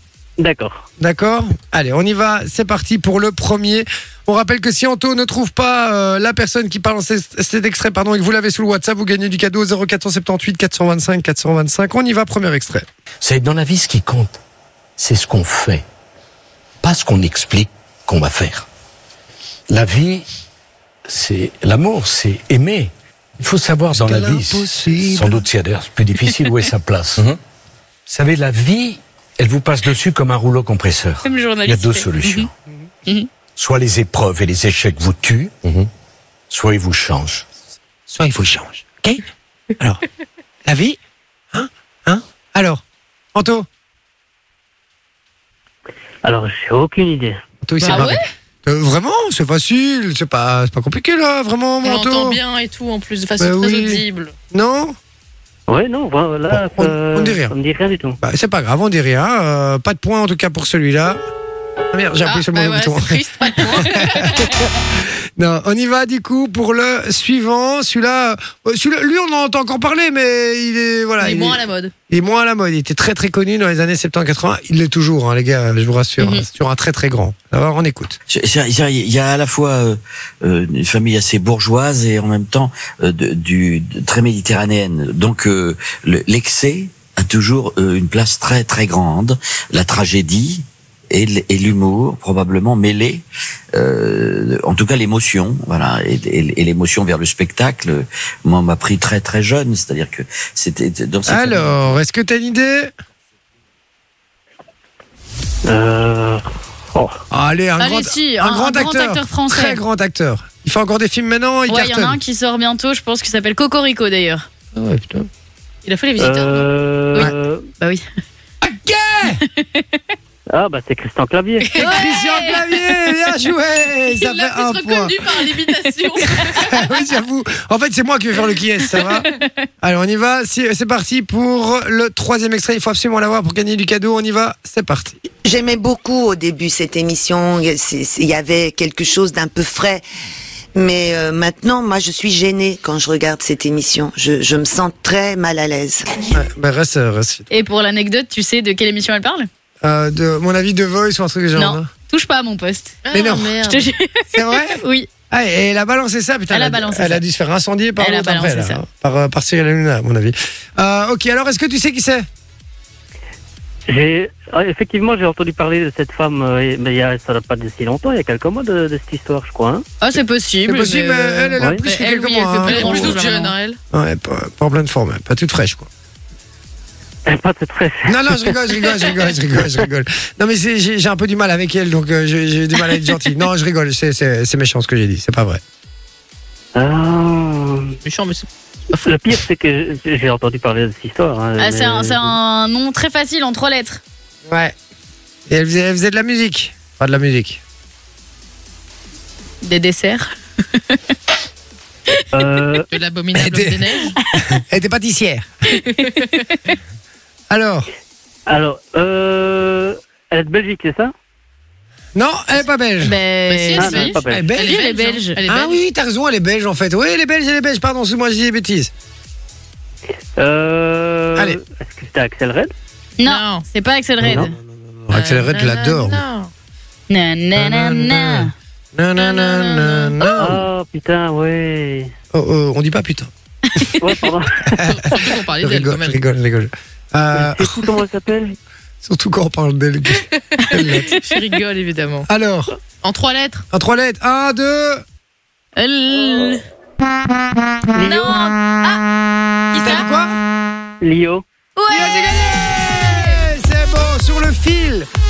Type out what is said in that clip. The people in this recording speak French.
D'accord. D'accord Allez, on y va, c'est parti pour le premier. On rappelle que si Anto ne trouve pas euh, la personne qui parle dans ces- cet extrait pardon, et que vous l'avez sous le WhatsApp, vous gagnez du cadeau 0478 425 425. On y va, premier extrait. C'est dans la vie ce qui compte. C'est ce qu'on fait. Pas ce qu'on explique qu'on va faire. La vie, c'est l'amour, c'est aimer. Il faut savoir dans la vie, l'impossible. sans doute c'est d'ailleurs plus difficile, où est sa place. Vous savez, la vie, elle vous passe dessus comme un rouleau compresseur. Comme le Il y a journaliste deux fait. solutions. Mhm. Soit les épreuves et les échecs vous tuent, soit ils vous changent. Soit il faut le change. Ok Alors, la vie Hein Hein Alors, Anto Alors, j'ai aucune idée. Anto, il s'est Bah barré. Euh, vraiment C'est facile, c'est pas, c'est pas compliqué là, vraiment, On mon Anto l'entend bien et tout, en plus, de façon Bah très oui. audible. Non Ouais, non, voilà. Bon, on- ça- on dit rien. Ça me dit rien du tout. Bah, C'est pas grave, on dit rien. euh, pas de point en tout cas pour celui-là. Ah merde, j'ai appuyé Ah, sur le bah mauvais ouais, bouton. c'est triste, pas de point. Non, on y va du coup pour le suivant. Celui-là, euh, celui-là, lui, on en entend encore parler, mais il est voilà, Mais il, moins à est, la mode. il est moins à la mode. Il était très très connu dans les années 70-80. Il l'est toujours, hein, les gars. Je vous rassure, Mhm. hein, c'est toujours un très très grand. Alors on écoute. C'est- c'est- c'est- Il y a à la fois euh, euh, une famille assez bourgeoise et en même temps euh, de- du de- très méditerranéenne. Donc euh, le- l'excès a toujours euh, une place très très grande. La tragédie et l- et l'humour probablement mêlés, euh, en tout cas l'émotion, voilà, et, et- et l'émotion vers le spectacle. euh, Moi, on m'a pris très très jeune, c'est-à-dire que c'était dans cette Alors, est-ce que t'as une idée Euh... Oh, Ah, Allez, un Allez, grand, si, un un- grand un grand acteur, acteur français. très grand acteur. Il fait encore des films maintenant. Il Ouais, il y en a cartonne. un qui sort bientôt, je pense, qui s'appelle Cocorico d'ailleurs. Ah ouais, putain. Il a fait les visiteurs. euh... Bah oui. Ah, bah c'est Christian Clavier. Et Christian Clavier, bien joué. Ça Il a fait un plus point. reconnu par l'évitation. oui, j'avoue. En fait, c'est moi qui vais faire le qui est, ça va Allez, on y va. C'est c'est parti pour le troisième extrait. Il faut absolument l'avoir pour gagner du cadeau. On y va. C'est parti. J'aimais beaucoup au début cette émission. C'est- c'est- Il y avait quelque chose d'un peu frais. Mais euh, maintenant, moi, je suis gênée quand je regarde cette émission. Je, je me sens très mal à l'aise. Ouais, bah, reste, reste. Et pour l'anecdote, tu sais de quelle émission elle parle Euh, de mon avis, de Voice ou un truc du genre. Non. hein. Touche pas à mon poste. Mais Ah, non. Je merde. te jure. C'est vrai Oui. ah, et elle a balancé ça, putain. Elle a balancé elle a ça. dû se faire incendier par Elle a l'autre après, balancé là, ça. hein. par, euh, par Cyril Hanouna, à mon avis. Euh, ok, alors est-ce que tu sais qui c'est J'ai... ah, effectivement, j'ai entendu parler de cette femme, euh, et- mais il y a, ça date pas de si longtemps, il y a quelques mois de, de cette histoire, je crois. Hein. Ah, c'est possible. C'est possible, mais, euh, mais elle, elle a ouais. plus que Mais elle, quelques oui, elle mois. fait hein. pas Elle est grand plus chose, toute jeune, vraiment. hein, elle. Ouais, pas, pas en pleine forme, hein. pas toute fraîche, quoi. Pas de très... Non, non, je rigole, je rigole, je rigole, je rigole, je rigole. Non, mais c'est- j'ai j'ai un peu du mal avec elle, donc euh, j'ai j'ai du mal à être gentil. Non, je rigole, c'est- c'est c'est méchant ce que j'ai dit, c'est pas vrai. Ah. Méchant, mais c'est- Le pire, c'est que j'ai j'ai entendu parler de cette histoire. hein, Ah, c'est mais- Euh. un, c'est un nom très facile en trois lettres. Ouais. Et elle faisait, elle faisait de la musique. Pas de la musique. Des desserts. Euh, De l'abominable Des- des neiges. Elle était pâtissière. Alors, alors, euh, elle est de Belgique, c'est ça non, elle est pas belge. Ben, Mais si, Ah, elle non, est pas belge. Elle est belge. belge. Elle est belge. Elle est Ah belge. oui, t'as raison, elle est belge en fait. Oui, elle est belge, elle est belge. Pardon, excuse-moi, je dis des bêtises. Euh, Allez. Est-ce que c'était Axel Red Non, Non. c'est pas Axel Red. Non. Axel Red Euh, l'adore. non, Na, na, na, na. Non, non, non, non, non. Ah, putain, ouais. Oh, oh, on dit pas putain. Ouais, pardon. non. Surtout qu'on parlait Je d'elle quand rigole, je même. rigole, je rigole. Euh, C'est tout comment elle s'appelle surtout quand on parle d'elle. Quelle lettre Je rigole évidemment. Alors, En trois lettres. en trois lettres. Un, deux. L. Non. Ah. Qui T'as ça dit quoi Lio. Eh, C'est bon, sur le fil.